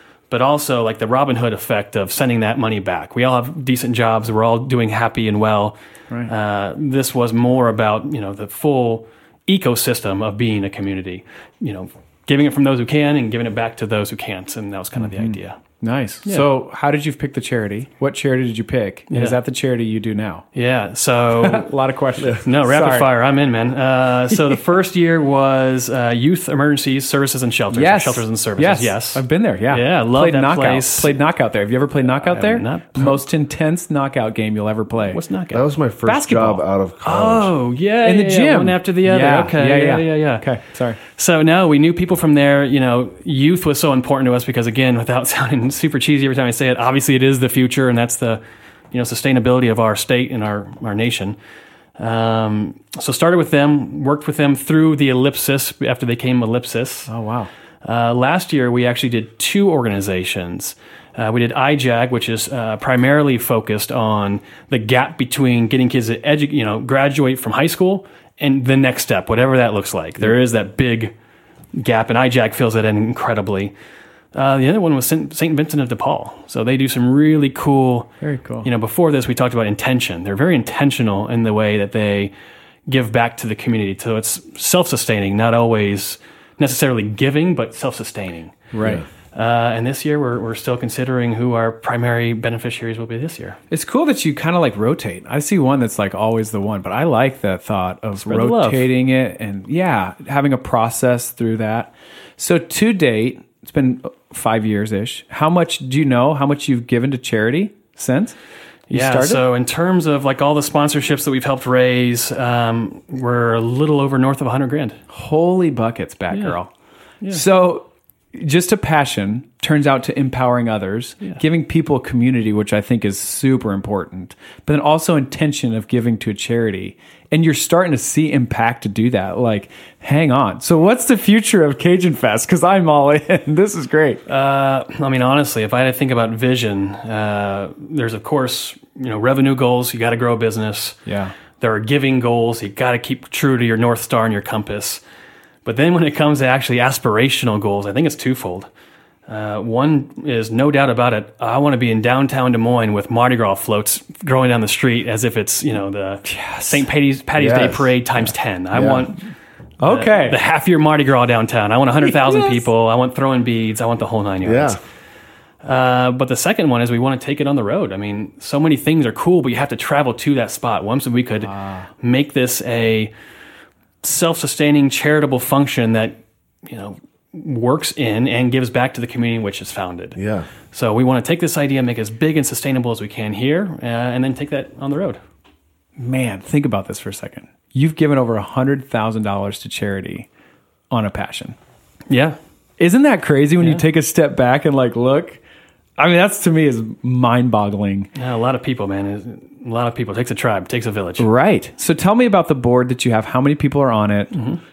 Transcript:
but also like the Robin Hood effect of sending that money back. We all have decent jobs. We're all doing happy and well. Right. Uh, this was more about you know the full ecosystem of being a community. You know, giving it from those who can and giving it back to those who can't, and that was kind of the idea. Nice. So, how did you pick the charity? What charity did you pick? And Is Yeah. that the charity you do now? Yeah. So A lot of questions. No, rapid Sorry. fire. I'm in, man. Uh, so the first year was uh, youth emergency services and shelters. or Yes. shelters and services. Yes. Yes, I've been there. Yeah. Yeah, I love played that knockout. place. Played knockout there. Have you ever played knockout there? not. Most intense knockout game you'll ever play. What's That knockout? was my first Basketball. job out of college. Oh yeah, in the yeah, yeah, gym? one after the other. Yeah. Okay, Yeah. Yeah. yeah, yeah. Okay. Sorry. So no, we knew people from there. You know, youth was so important to us because, again, without sounding super cheesy every time I say it, obviously it is the future, and that's the you know sustainability of our state and our our nation. Um, so started with them, worked with them through the ellipsis after they came ellipsis. Oh wow. Uh, last year, we actually did two organizations. Uh, we did IJAG, which is uh, primarily focused on the gap between getting kids to edu- you know, graduate from high school and the next step, whatever that looks like. There is that big gap, and IJAG fills it in incredibly. Uh, the other one was St. Vincent of de Paul. So they do some really cool. Very cool. You know, before this, we talked about intention. They're very intentional in the way that they give back to the community. So it's self sustaining, not always necessarily giving, but self sustaining. Oh, Right. Uh, and this year, we're, we're still considering who our primary beneficiaries will be this year. It's cool that you kind of like rotate. I see one that's like always the one, but I like that thought of the love. rotating it and yeah, having a process through that. So to date, it's been five years ish. How much do you know? How much you've given to charity since? You yeah. started? So in terms of like all the sponsorships that we've helped raise, um, we're a little over north of 100 grand. Holy buckets, Batgirl. So just a passion turns out to empowering others, giving people community, which I think is super important, but then also intention of giving to a charity. And you're starting to see impact to do that. Like, hang on. So, what's the future of Cajun Fest? Because I'm all in. This is great. Uh, I mean, honestly, if I had to think about vision, uh, there's of course you know revenue goals. You got to grow a business. Yeah. There are giving goals. You got to keep true to your north star and your compass. But then when it comes to actually aspirational goals, I think it's twofold. Uh, one is no doubt about it. I want to be in downtown Des Moines with Mardi Gras floats growing down the street as if it's you know the St. Patty's, Patty's Day Yes. parade times ten. I want okay. uh, the half year Mardi Gras downtown. I want 100,000 Yes. people. I want throwing beads. I want the whole nine yards. Yeah. Uh, but the second one is we want to take it on the road. I mean, so many things are cool, but you have to travel to that spot. Once we could make this a self sustaining charitable function that, you know, works in and gives back to the community in which it's founded. Yeah. So we want to take this idea, make it as big and sustainable as we can here, uh, and then take that on the road. Man, think about this for a second. You've given over $100,000 to charity on a passion. Yeah. Isn't that crazy when you Yeah. take a step back and like look? I mean, that's to me is mind boggling. Yeah, a lot of people, man. A lot of people. It takes a tribe, it takes a village. Right. So tell me about the board that you have, how many people are on it, Mm-hmm.